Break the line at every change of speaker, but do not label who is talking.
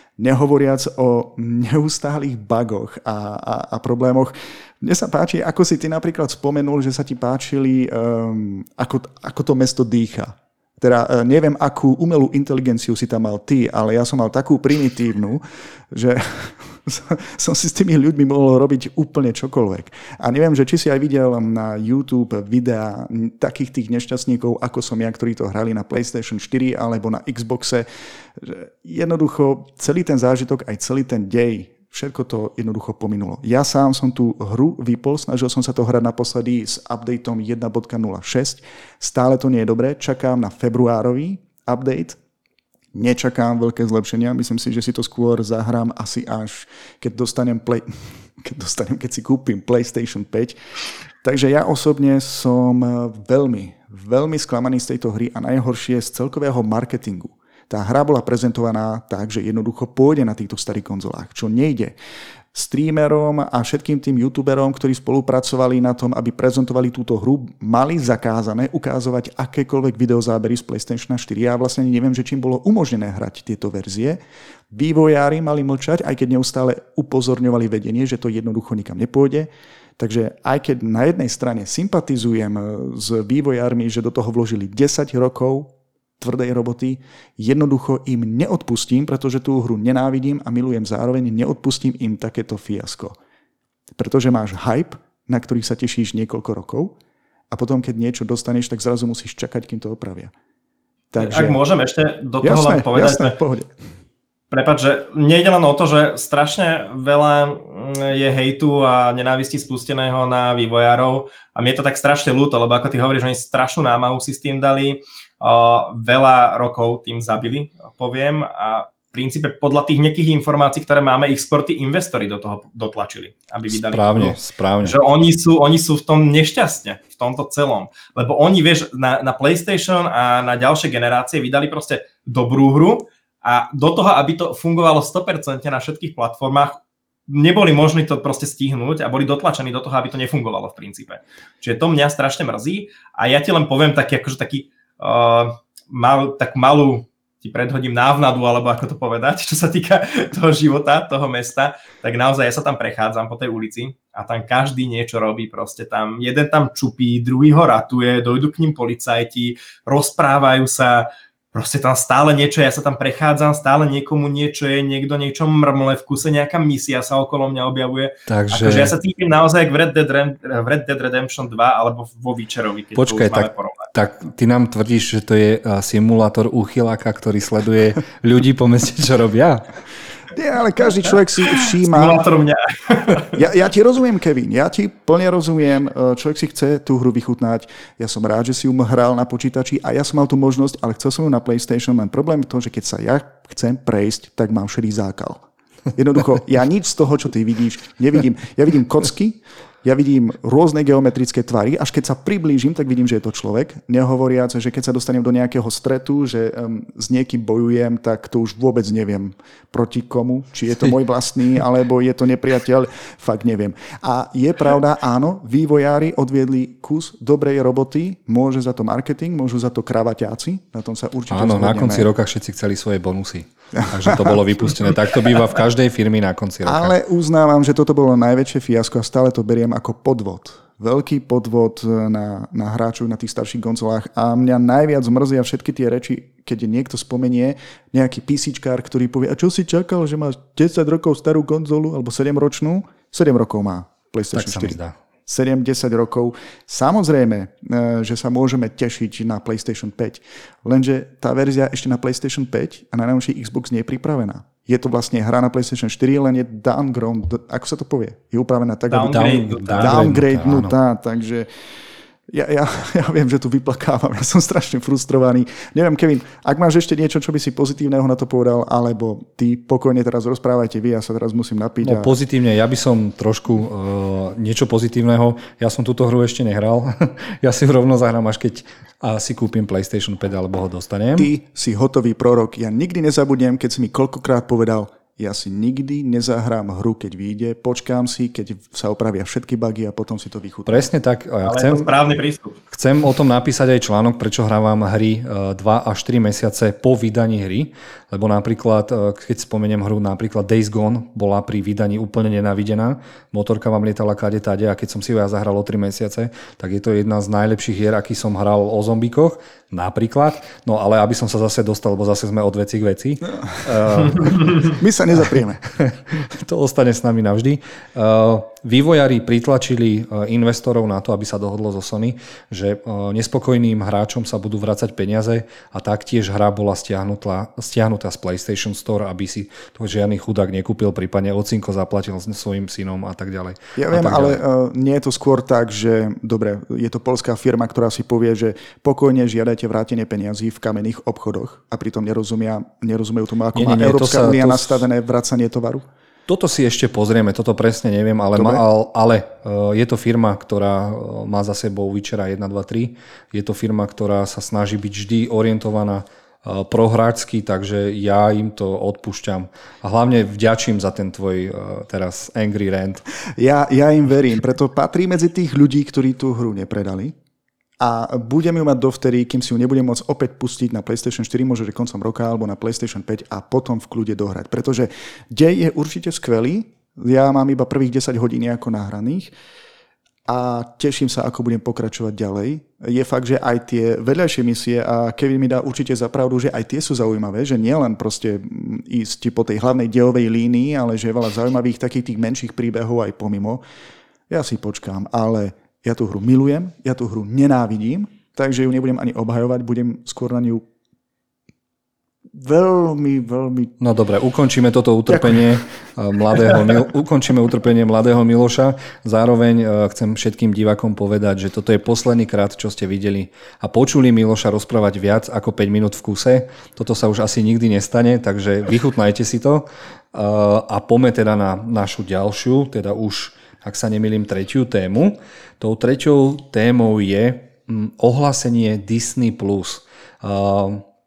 Nehovoriac o neustálých bugoch a, a, a problémoch. Mne sa páči, ako si ty napríklad spomenul, že sa ti páčili, um, ako, ako to mesto dýcha. Teda uh, neviem, akú umelú inteligenciu si tam mal ty, ale ja som mal takú primitívnu, že som si s tými ľuďmi mohol robiť úplne čokoľvek. A neviem, že či si aj videl na YouTube videá takých tých nešťastníkov, ako som ja, ktorí to hrali na PlayStation 4 alebo na Xboxe. Jednoducho celý ten zážitok, aj celý ten dej všetko to jednoducho pominulo. Ja sám som tú hru vypol, snažil som sa to hrať naposledy s updateom 1.06. Stále to nie je dobré, čakám na februárový update, nečakám veľké zlepšenia. Myslím si, že si to skôr zahrám asi až keď dostanem, play, keď, dostanem, keď si kúpim PlayStation 5. Takže ja osobne som veľmi, veľmi sklamaný z tejto hry a najhoršie z celkového marketingu. Tá hra bola prezentovaná tak, že jednoducho pôjde na týchto starých konzolách, čo nejde streamerom a všetkým tým youtuberom, ktorí spolupracovali na tom, aby prezentovali túto hru, mali zakázané ukázovať akékoľvek videozábery z PlayStation 4. Ja vlastne neviem, že čím bolo umožnené hrať tieto verzie. Vývojári mali mlčať, aj keď neustále upozorňovali vedenie, že to jednoducho nikam nepôjde. Takže aj keď na jednej strane sympatizujem s vývojármi, že do toho vložili 10 rokov, tvrdej roboty, jednoducho im neodpustím, pretože tú hru nenávidím a milujem zároveň, neodpustím im takéto fiasko. Pretože máš hype, na ktorý sa tešíš niekoľko rokov a potom, keď niečo dostaneš, tak zrazu musíš čakať, kým to opravia.
Takže... Ak môžem ešte do toho jasné, len povedať,
jasné, v pohode.
Prepač, že nejde len o to, že strašne veľa mm, je hejtu a nenávisti spusteného na vývojárov a mi je to tak strašne ľúto, lebo ako ty hovoríš, oni strašnú námahu si s tým dali, veľa rokov tým zabili, poviem, a v princípe podľa tých nejakých informácií, ktoré máme, ich skôr tí investori do toho dotlačili, aby vydali.
Správne, to, správne.
Že oni sú, oni sú v tom nešťastne, v tomto celom. Lebo oni, vieš, na, na PlayStation a na ďalšie generácie vydali proste dobrú hru a do toho, aby to fungovalo 100% na všetkých platformách, neboli možní to proste stihnúť a boli dotlačení do toho, aby to nefungovalo v princípe. Čiže to mňa strašne mrzí a ja ti len poviem taký, akože taký uh, mal, tak malú ti predhodím návnadu, alebo ako to povedať, čo sa týka toho života, toho mesta, tak naozaj ja sa tam prechádzam po tej ulici a tam každý niečo robí, proste tam jeden tam čupí, druhý ho ratuje, dojdu k ním policajti, rozprávajú sa, proste tam stále niečo, ja sa tam prechádzam, stále niekomu niečo je, niekto niečo mrmle, v kuse nejaká misia sa okolo mňa objavuje. Takže... Akože ja sa cítim naozaj v Red, Dead, v Red Dead Redemption 2 alebo vo Witcherovi, keď
Počkaj,
to
tak, tak ty nám tvrdíš, že to je simulátor uchyláka, ktorý sleduje ľudí po meste, čo robia?
Nie, ale každý človek si všíma...
mňa.
Ja, ja ti rozumiem, Kevin, ja ti plne rozumiem. E, človek si chce tú hru vychutnať. Ja som rád, že si ju hral na počítači a ja som mal tú možnosť, ale chcel som ju na PlayStation. Len problém je to, že keď sa ja chcem prejsť, tak mám šedý zákal. Jednoducho, ja nič z toho, čo ty vidíš, nevidím. Ja vidím kocky, ja vidím rôzne geometrické tvary, až keď sa priblížim, tak vidím, že je to človek. Nehovoriac, že keď sa dostanem do nejakého stretu, že um, s niekým bojujem, tak to už vôbec neviem proti komu, či je to môj vlastný, alebo je to nepriateľ, fakt neviem. A je pravda, áno, vývojári odviedli kus dobrej roboty, môže za to marketing, môžu za to kravaťáci, na tom sa určite
Áno, zhodneme. na konci roka všetci chceli svoje bonusy. Takže to bolo vypustené. Tak to býva v každej firmy na konci roka.
Ale uznávam, že toto bolo najväčšie fiasko a stále to beriem ako podvod veľký podvod na, na hráčov na tých starších konzolách a mňa najviac mrzia všetky tie reči, keď niekto spomenie, nejaký PCčkár, ktorý povie, a čo si čakal, že máš 10 rokov starú konzolu alebo 7 ročnú? 7 rokov má PlayStation tak 4. Sa 7-10 rokov. Samozrejme, e, že sa môžeme tešiť na PlayStation 5, lenže tá verzia ešte na PlayStation 5 a na najnovší Xbox nie je pripravená je to vlastne hra na PlayStation 4, len je downground, ako sa to povie? Je upravená tak,
downgrade,
aby... Downgrade, nutá, takže ja, ja, ja viem, že tu vyplakávam, ja som strašne frustrovaný. Neviem, Kevin, ak máš ešte niečo, čo by si pozitívneho na to povedal, alebo ty pokojne teraz rozprávajte vy, ja sa teraz musím napiť.
No a... pozitívne, ja by som trošku uh, niečo pozitívneho, ja som túto hru ešte nehral, ja si rovno zahrám, až keď a si kúpim PlayStation 5 alebo ho dostanem.
Ty si hotový prorok. Ja nikdy nezabudnem, keď si mi koľkokrát povedal, ja si nikdy nezahrám hru, keď vyjde, počkám si, keď sa opravia všetky bugy a potom si to vychutám.
Presne tak.
Ja chcem, je to správny prístup.
Chcem o tom napísať aj článok, prečo hrávam hry 2 e, až 3 mesiace po vydaní hry, lebo napríklad, e, keď spomeniem hru, napríklad Days Gone bola pri vydaní úplne nenávidená, motorka vám lietala kade tade a keď som si ho ja zahral o 3 mesiace, tak je to jedna z najlepších hier, aký som hral o zombikoch, napríklad. No ale aby som sa zase dostal, lebo zase sme od veci k veci. No.
Uh, My sa sa nezaprieme.
to ostane s nami navždy. Uh, vývojári pritlačili uh, investorov na to, aby sa dohodlo zo Sony, že uh, nespokojným hráčom sa budú vrácať peniaze a taktiež hra bola stiahnutá, stiahnutá z PlayStation Store, aby si to žiadny chudák nekúpil, prípadne ocinko zaplatil svojim synom a tak ďalej.
Ja viem, ale uh, nie je to skôr tak, že dobre, je to polská firma, ktorá si povie, že pokojne žiadajte vrátenie peniazí v kamenných obchodoch a pritom nerozumia, nerozumejú tomu, ako nie, má nie, Európska únia nastavené nastavené vracanie tovaru?
Toto si ešte pozrieme, toto presne neviem, ale, ma, ale uh, je to firma, ktorá uh, má za sebou Witchera 1, 2, 3. Je to firma, ktorá sa snaží byť vždy orientovaná uh, prohráčsky, takže ja im to odpúšťam. A hlavne vďačím za ten tvoj teraz angry rant.
Ja, ja im verím, preto patrí medzi tých ľudí, ktorí tú hru nepredali a budem ju mať dovtedy, kým si ju nebudem môcť opäť pustiť na PlayStation 4, možno koncom roka, alebo na PlayStation 5 a potom v kľude dohrať. Pretože dej je určite skvelý, ja mám iba prvých 10 hodín ako nahraných a teším sa, ako budem pokračovať ďalej. Je fakt, že aj tie vedľajšie misie, a Kevin mi dá určite za pravdu, že aj tie sú zaujímavé, že nielen proste ísť po tej hlavnej dielovej línii, ale že je veľa zaujímavých takých tých menších príbehov aj pomimo. Ja si počkám, ale ja tú hru milujem, ja tú hru nenávidím, takže ju nebudem ani obhajovať, budem skôr na ňu veľmi, veľmi...
No dobre, ukončíme toto utrpenie Ďakujem. mladého, ukončíme utrpenie mladého Miloša. Zároveň e, chcem všetkým divakom povedať, že toto je posledný krát, čo ste videli a počuli Miloša rozprávať viac ako 5 minút v kuse. Toto sa už asi nikdy nestane, takže vychutnajte si to e, a poďme teda na našu ďalšiu, teda už ak sa nemýlim, tretiu tému. Tou treťou témou je mm, ohlásenie Disney+. Plus.